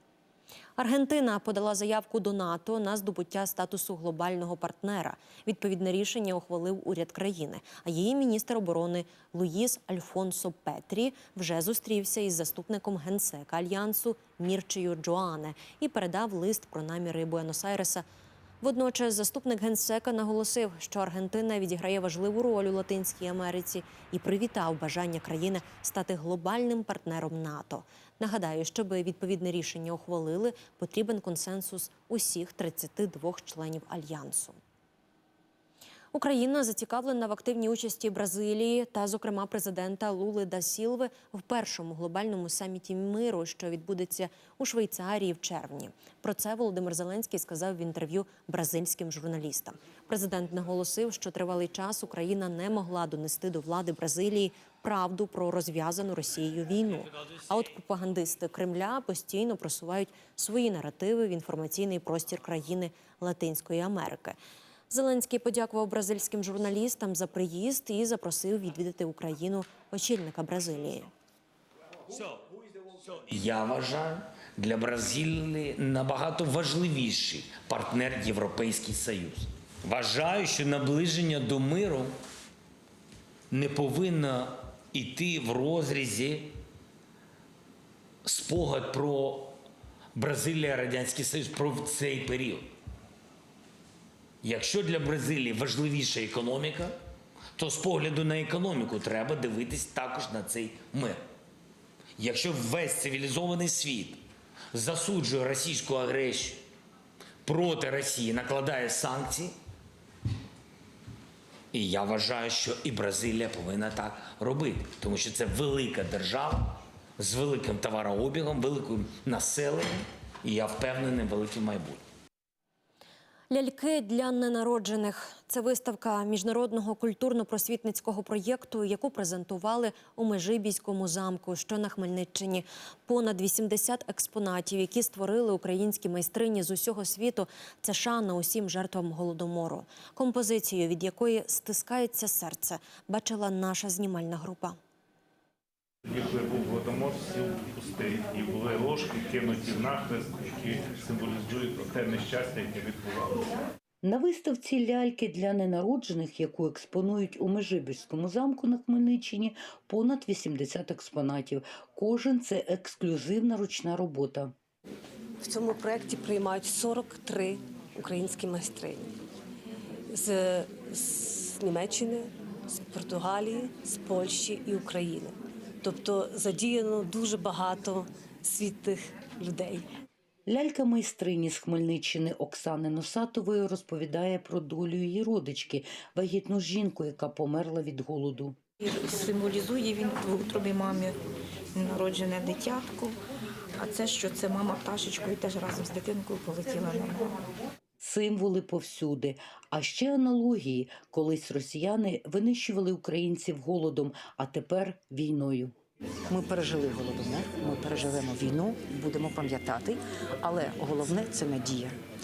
Аргентина подала заявку до НАТО на здобуття статусу глобального партнера. Відповідне рішення ухвалив уряд країни. А її міністр оборони Луїс Альфонсо Петрі вже зустрівся із заступником генсека альянсу Мірчею Джоане і передав лист про наміри Буенос-Айреса Водночас заступник генсека наголосив, що Аргентина відіграє важливу роль у Латинській Америці і привітав бажання країни стати глобальним партнером НАТО. Нагадаю, щоб відповідне рішення ухвалили, потрібен консенсус усіх 32 членів альянсу. Україна зацікавлена в активній участі Бразилії та, зокрема, президента Лули да Сілви в першому глобальному саміті миру, що відбудеться у Швейцарії в червні. Про це Володимир Зеленський сказав в інтерв'ю бразильським журналістам. Президент наголосив, що тривалий час Україна не могла донести до влади Бразилії правду про розв'язану Росією війну. А от пропагандисти Кремля постійно просувають свої наративи в інформаційний простір країни Латинської Америки. Зеленський подякував бразильським журналістам за приїзд і запросив відвідати Україну очільника Бразилії. Я вважаю, для Бразилії набагато важливіший партнер Європейський Союз. Вважаю, що наближення до миру не повинно йти в розрізі спогад про Бразилія, Радянський Союз, про цей період. Якщо для Бразилії важливіша економіка, то з погляду на економіку треба дивитись також на цей мир. Якщо весь цивілізований світ засуджує російську агресію проти Росії, накладає санкції, і я вважаю, що і Бразилія повинна так робити, тому що це велика держава з великим товарообігом, великим населенням, і я впевнений великим майбутньому. Ляльки для ненароджених це виставка міжнародного культурно-просвітницького проєкту, яку презентували у Межибійському замку, що на Хмельниччині. Понад 80 експонатів, які створили українські майстрині з усього світу. Це шана усім жертвам голодомору. Композицію, від якої стискається серце, бачила наша знімальна група. Якби був Голодомор, сіл пустий, і були ложки кинуті в нахрест, які символізують те нещастя, яке відбувалося. На виставці ляльки для ненароджених, яку експонують у Межибірському замку на Хмельниччині, понад 80 експонатів. Кожен це ексклюзивна ручна робота. В цьому проєкті приймають 43 українські майстрині з, з Німеччини, з Португалії, з Польщі і України. Тобто задіяно дуже багато світлих людей. Лялька майстрині з Хмельниччини Оксани Носатової розповідає про долю її родички, вагітну жінку, яка померла від голоду. Символізує він в утробі мамі народжене дитятко. А це що це мама пташечкою теж разом з дитинкою полетіла на небо. Символи повсюди. А ще аналогії. Колись росіяни винищували українців голодом, а тепер війною. Ми пережили голодомор, ми переживемо війну, будемо пам'ятати, але головне це надія.